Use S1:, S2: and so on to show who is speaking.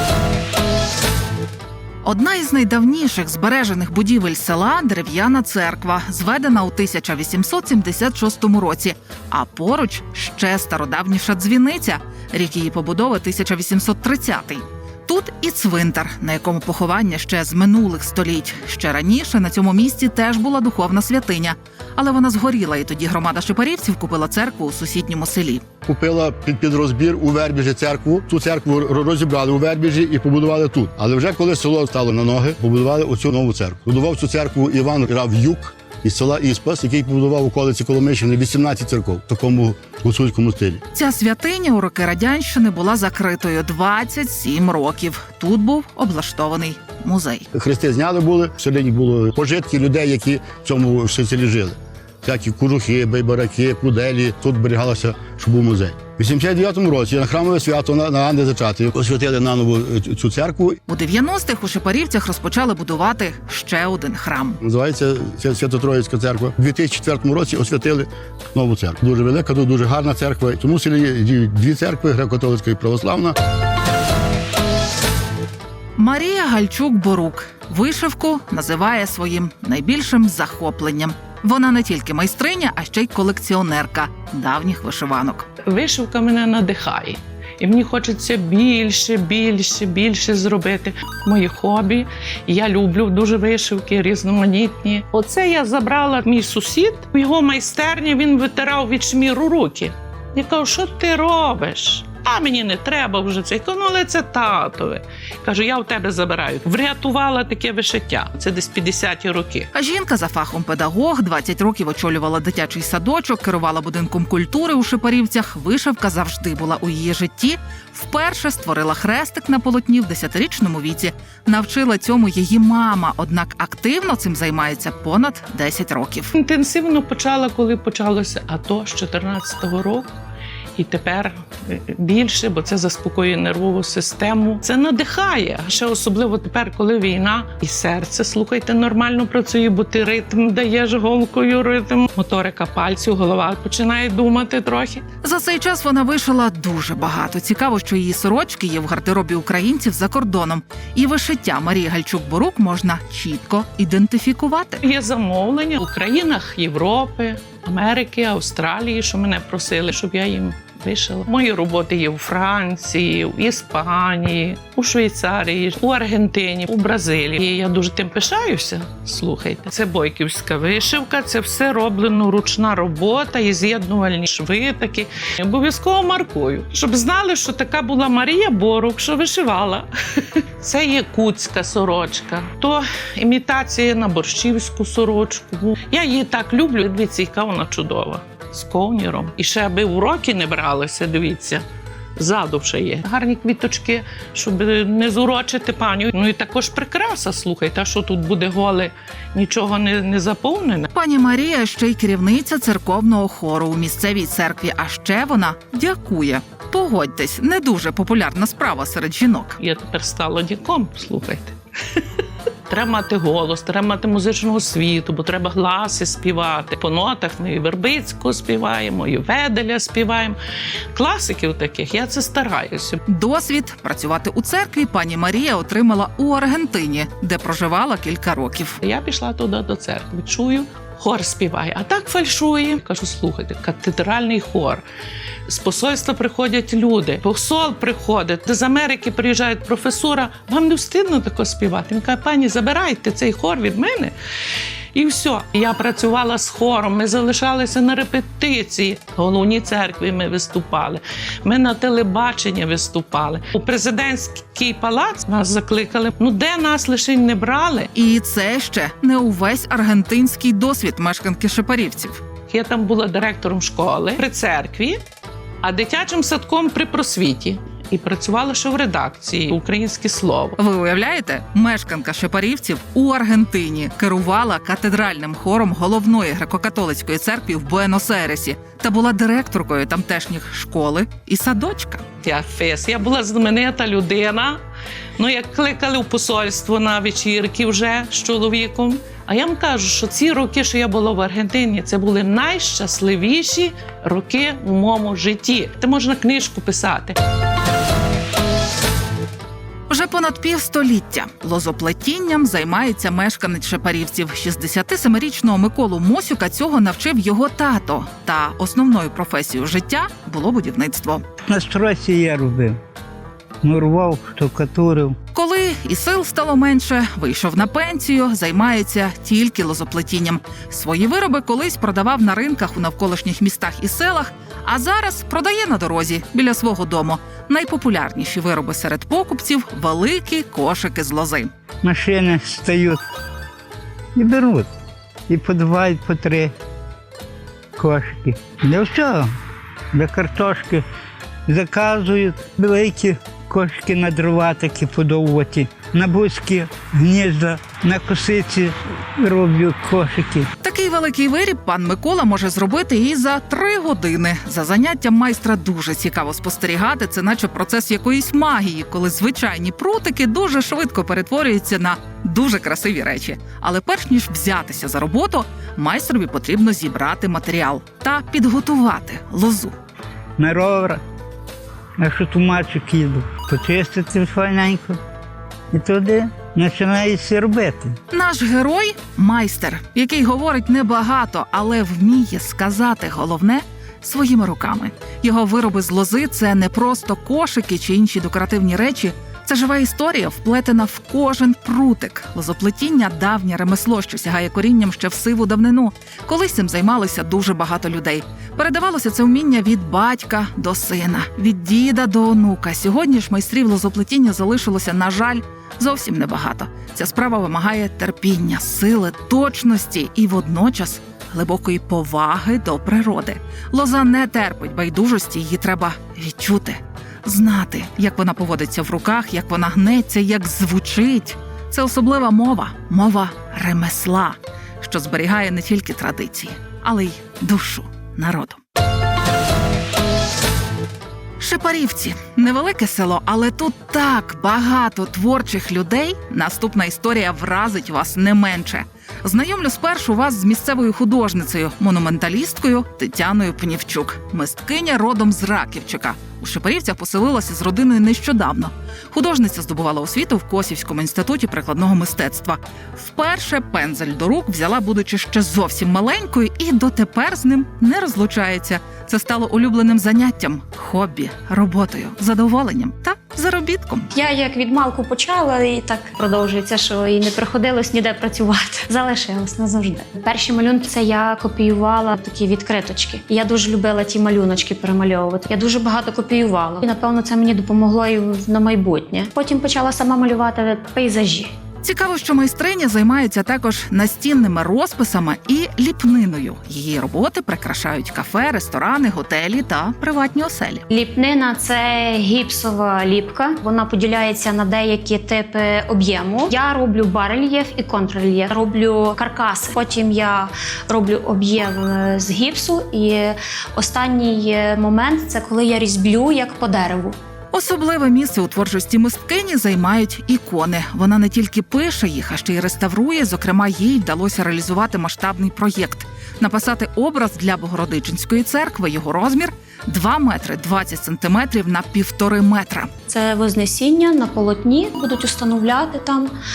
S1: Одна із найдавніших збережених будівель села дерев'яна церква, зведена у 1876 році. А поруч ще стародавніша дзвіниця, рік її побудови 1830. Тут і цвинтар, на якому поховання ще з минулих століть. Ще раніше на цьому місці теж була духовна святиня, але вона згоріла, і тоді громада шипарівців купила церкву у сусідньому селі.
S2: Купила під, під розбір у Вербіжі церкву. Цю церкву ро- розібрали у Вербіжі і побудували тут. Але вже коли село стало на ноги, побудували оцю нову церкву. Будував цю церкву Іван Рав'юк із села Іспас, який побудував у околиці Коломийщини 18 церков в такому гуцульському стилі.
S1: Ця святиня у роки радянщини була закритою 27 років. Тут був облаштований музей.
S2: Хрести зняли були, в селі було пожитки людей, які в цьому селі жили. Всякі кожухи, байбараки, куделі. Тут зберігалося, що був музей. У 89-му році на храмове свято на, на Анди Зачати освятили наново е, цю церкву.
S1: У 90-х у Шепарівцях розпочали будувати ще один храм.
S2: Називається Свя- Свято-Троїцька церква. У 2004 році освятили нову церкву. Дуже велика, дуже гарна церква. Тому в селі діють дві церкви греко-католицька і православна.
S1: Марія Гальчук Борук вишивку називає своїм найбільшим захопленням. Вона не тільки майстриня, а ще й колекціонерка давніх вишиванок.
S3: Вишивка мене надихає. І мені хочеться більше, більше, більше зробити. Мої хобі. Я люблю дуже вишивки, різноманітні. Оце я забрала мій сусід. В його майстерні він витирав від шміру руки. Я кажу, що ти робиш? А мені не треба вже це. Я ну але це татове. Кажу, я у тебе забираю. Врятувала таке вишиття. Це десь 50-ті роки.
S1: А жінка за фахом педагог, 20 років очолювала дитячий садочок, керувала будинком культури у Шипарівцях. Вишивка завжди була у її житті. Вперше створила хрестик на полотні в 10-річному віці. Навчила цьому її мама, однак активно цим займається понад 10 років.
S3: Інтенсивно почала, коли почалося АТО з 14-го року. І тепер е, більше, бо це заспокоює нервову систему. Це надихає. Ще особливо тепер, коли війна, і серце слухайте нормально працює, бо ти ритм даєш голкою ритм. Моторика пальців, голова починає думати трохи.
S1: За цей час вона вишила дуже багато. Цікаво, що її сорочки є в гардеробі українців за кордоном, і вишиття Марії Гальчук-Борук можна чітко ідентифікувати.
S3: Є замовлення у країнах Європи, Америки, Австралії, що мене просили, щоб я їм вишила. Мої роботи є у Франції, в Іспанії, у Швейцарії, у Аргентині, у Бразилії. І я дуже тим пишаюся. Слухайте, це бойківська вишивка, це все роблено ручна робота і з'єднувальні шви такі. Обов'язково маркую, щоб знали, що така була Марія Борук, що вишивала. Це є куцька сорочка, то імітація на борщівську сорочку. Я її так люблю. Дивіться, яка вона чудова. З ковніром. І ще аби уроки не бралися, дивіться. Ззаду ще є. Гарні квіточки, щоб не зурочити паню. Ну і також прикраса, слухайте, а що тут буде голе, нічого не, не заповнене.
S1: Пані Марія ще й керівниця церковного хору у місцевій церкві. А ще вона дякує. Погодьтесь, не дуже популярна справа серед жінок.
S3: Я тепер стала дяком, слухайте. Треба мати голос, треба мати музичну освіту, бо треба гласи співати. По нотах ми і Вербицьку співаємо, і Веделя співаємо. Класиків таких, я це стараюся.
S1: Досвід працювати у церкві пані Марія отримала у Аргентині, де проживала кілька років.
S3: Я пішла туди до церкви, чую, хор співає, а так фальшує. Кажу, слухайте, катедральний хор. З посольства приходять люди, посол приходить, з Америки приїжджає професора. Вам не встидно тако співати? Він каже, пані, забирайте цей хор від мене. І все. Я працювала з хором. Ми залишалися на репетиції. В головній церкві ми виступали. Ми на телебаченні виступали. У президентський палац нас закликали. Ну де нас лише не брали.
S1: І це ще не увесь аргентинський досвід мешканки Шепарівців.
S3: Я там була директором школи при церкві, а дитячим садком при просвіті. І працювала ще в редакції Українське слово.
S1: Ви уявляєте, мешканка Шепарівців у Аргентині керувала катедральним хором головної греко-католицької церкви в Буенос-Айресі та була директоркою тамтешніх школи і садочка.
S3: Я фес. Я була знаменита людина. Ну, як кликали в посольство на вечірки вже з чоловіком. А я вам кажу, що ці роки, що я була в Аргентині, це були найщасливіші роки в моєму житті. Це можна книжку писати.
S1: Вже понад півстоліття лозоплетінням займається мешканець Шепарівців. 67-річного Миколу Мосюка цього навчив його тато. Та основною професією життя було будівництво.
S4: На стройці я робив. Мурував, штукатурив.
S1: Коли і сил стало менше, вийшов на пенсію, займається тільки лозоплетінням. Свої вироби колись продавав на ринках у навколишніх містах і селах, а зараз продає на дорозі біля свого дому. Найпопулярніші вироби серед покупців великі кошики з лози.
S4: Машини стають і беруть. І по два, і по три кошики. Для всього. Для картошки заказують великі кошики на дрова такі подовготі. На бузькі гнізда, на косиці роблю кошики.
S1: Такий великий виріб пан Микола може зробити і за три години. За заняттям майстра дуже цікаво спостерігати. Це наче процес якоїсь магії, коли звичайні прутики дуже швидко перетворюються на дуже красиві речі. Але перш ніж взятися за роботу, майстрові потрібно зібрати матеріал та підготувати лозу.
S4: на ровер, а тумачу кіду, почистити файненько. І туди починається робити.
S1: Наш герой майстер, який говорить небагато, але вміє сказати головне своїми руками. Його вироби з лози це не просто кошики чи інші декоративні речі. Це жива історія, вплетена в кожен прутик. Лозоплетіння давнє ремесло, що сягає корінням ще в сиву давнину. Колись цим займалося дуже багато людей. Передавалося це вміння від батька до сина, від діда до онука. Сьогодні ж майстрів лозоплетіння залишилося, на жаль, зовсім небагато. Ця справа вимагає терпіння, сили, точності і водночас глибокої поваги до природи. Лоза не терпить байдужості, її треба відчути, знати, як вона поводиться в руках, як вона гнеться, як звучить. Це особлива мова, мова ремесла, що зберігає не тільки традиції, але й душу народу. Шепарівці невелике село, але тут так багато творчих людей. Наступна історія вразить вас не менше. Знайомлю спершу вас з місцевою художницею, монументалісткою Тетяною Пнівчук, мисткиня родом з Раківчика. У Шепарівцях поселилася з родиною нещодавно. Художниця здобувала освіту в Косівському інституті прикладного мистецтва. Вперше пензель до рук взяла, будучи ще зовсім маленькою, і дотепер з ним не розлучається. Це стало улюбленим заняттям, хобі, роботою, задоволенням та заробітком.
S5: Я як від малку почала, і так продовжується, що і не приходилось ніде працювати. Залишилось назавжди. Перші малюнки це я копіювала такі відкриточки. Я дуже любила ті малюночки перемальовувати. Я дуже багато копіювала. І напевно це мені допомогло і на майбутнє. Потім почала сама малювати пейзажі.
S1: Цікаво, що майстриня займається також настінними розписами і ліпниною. Її роботи прикрашають кафе, ресторани, готелі та приватні оселі.
S5: Ліпнина це гіпсова ліпка. Вона поділяється на деякі типи об'єму. Я роблю барельєф і контррельєф. Роблю каркас. Потім я роблю об'єм е, з гіпсу. І останній е, момент це коли я різблю як по дереву.
S1: Особливе місце у творчості мисткині займають ікони. Вона не тільки пише їх, а ще й реставрує. Зокрема, їй вдалося реалізувати масштабний проєкт, написати образ для Богородичинської церкви. Його розмір 2 метри 20 сантиметрів на півтори метра.
S5: Це вознесіння на полотні будуть установляти там